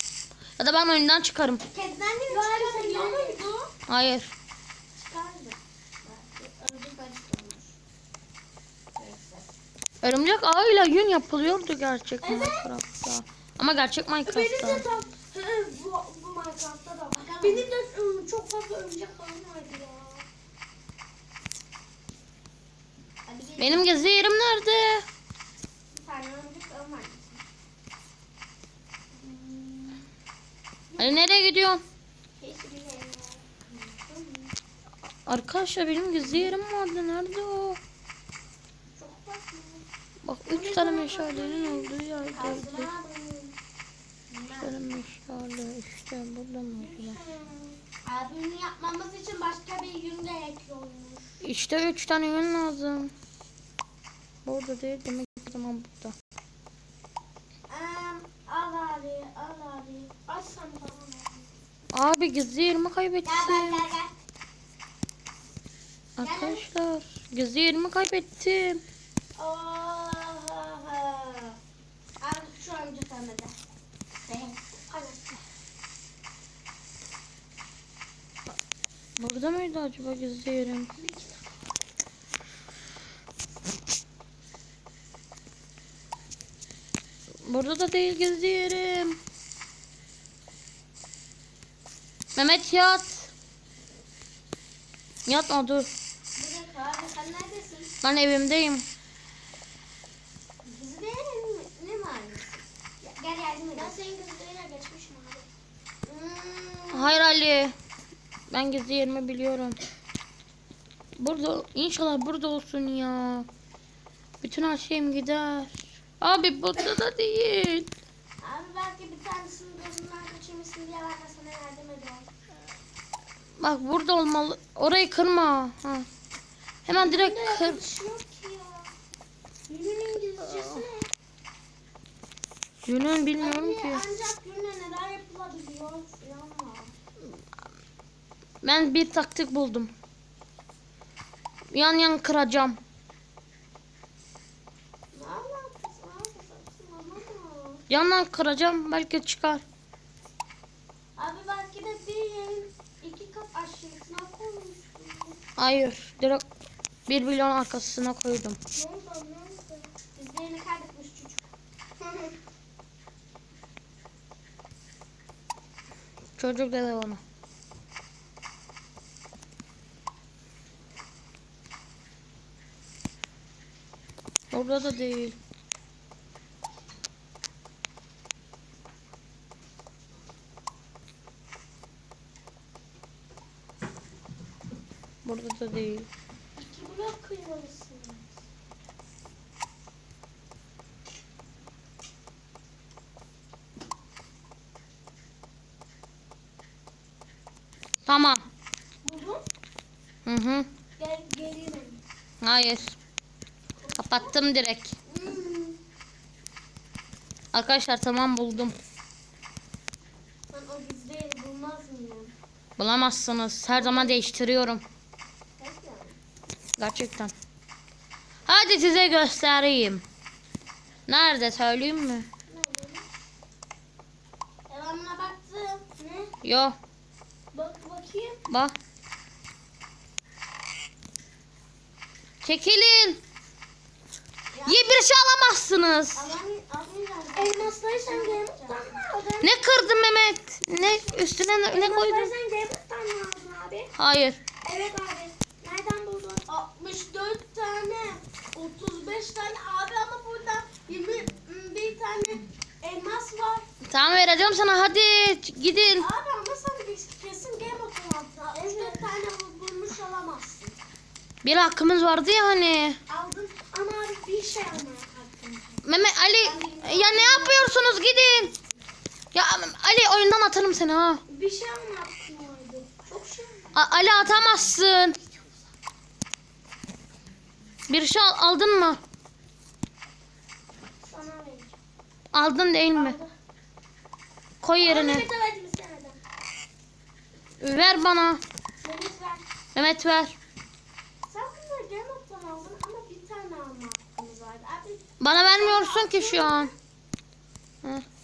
Ya da ben oyundan çıkarım. kediden çıkardı. yiyor muydu? Hayır. Çıkardı. Örümcek ağıyla yün yapılıyordu gerçek Evet. Minecraft'ta. Ama gerçek Benim Minecraft'ta. de tam bu, bu Minecraft'ta da. Benim de ım, çok fazla örümcek falan vardı ya. Benim gezi yerim nerede? Bir tane örümcek ağım var. Ali nereye gidiyorsun? Arkadaşlar benim gezi yerim vardı. Nerede o? Bak üç tane meşalenin olduğu yerdeydi. Üç tane meşale işte burada mı? Abimin yapmamız için başka bir gün gerekiyormuş. İşte üç tane yün lazım. Burada değil demek ki zaman burada. Em, al abi, al abi. Aç sen bana. Abi gezi yerimi kaybettim. gel gel gel. Arkadaşlar gezi yerimi kaybettim. Oha. Al şu önce sana da. Hadi. Burada mıydı acaba gezi yerim? Burada da değil gezi yerim. Mehmet yat. Yatma dur. Abi sen neredesin? Ben evimdeyim. Bizi? Ne maalesef? Gel yardım Ben senin gözlerine geçmişim abi. Hayır Ali. Ben gezi yerimi biliyorum. Burada inşallah burada olsun ya. Bütün her şeyim gider. Abi burada da değil. Abi belki bir tanesini gözünden kaçırmışsın diye ben de sana yardım ediyorum. Bak burada olmalı. Orayı kırma. Ha. Hemen direkt kır. Yunun bilmiyorum Abi ki. ancak günle neler yapılabiliyor. Ben bir taktik buldum. Yan yan kıracağım. Anlamadım. Yandan kıracağım belki çıkar. Abi belki de bir yerin iki kat aşağısına koymuşsun. Hayır. Direkt bir milyon arkasına koydum. Ne oldu anlamadım. Dizlerini kaybetmiş çocuk. Çocuk dedi bana. Orada da değil. Burada da değil. Blok kıymalısın. Tamam. Buldun? Hı hı. Gel geleyim. Hayır. Kapattım direkt. Hmm. Arkadaşlar tamam buldum. Sen o bizde bulmaz mıyım? Bulamazsınız. Her zaman değiştiriyorum. Gerçekten. Hadi size göstereyim. Nerede söyleyeyim mi? Buna baktım. Ne? Yo. Bak bakayım. Bak. Çekilin. Ye bir şey alamazsınız. Elmasları sen Game'den mı aldın? Ne kırdın Mehmet? Ne üstüne ne, ne Elmasları koydun? sen mi aldın abi? Hayır. Evet abi. Nereden buldun? 64 tane, 35 tane abi ama burada 21 tane elmas var. Tamam vereceğim sana hadi gidin. Abi ama biz kesin game otomatına 34 tane bul- bulmuş olamazsın. Bir hakkımız vardı ya hani. Aldın. Ama abi bir şey almaya kalktım. Mehmet Ali ya ne yapıyorsunuz gidin. Ya Ali oyundan atarım seni ha. Bir şey almaya oydu. Çok şey. A- Ali atamazsın. Bir şey al- aldın mı? Aldın değil mi? Koy yerine. Ver bana. Mehmet ver. Mehmet ver. Sen bunları game otomattan aldın ama bir tane alma hakkımız vardı. Abi Bana vermiyorsun ki şu an. Hı.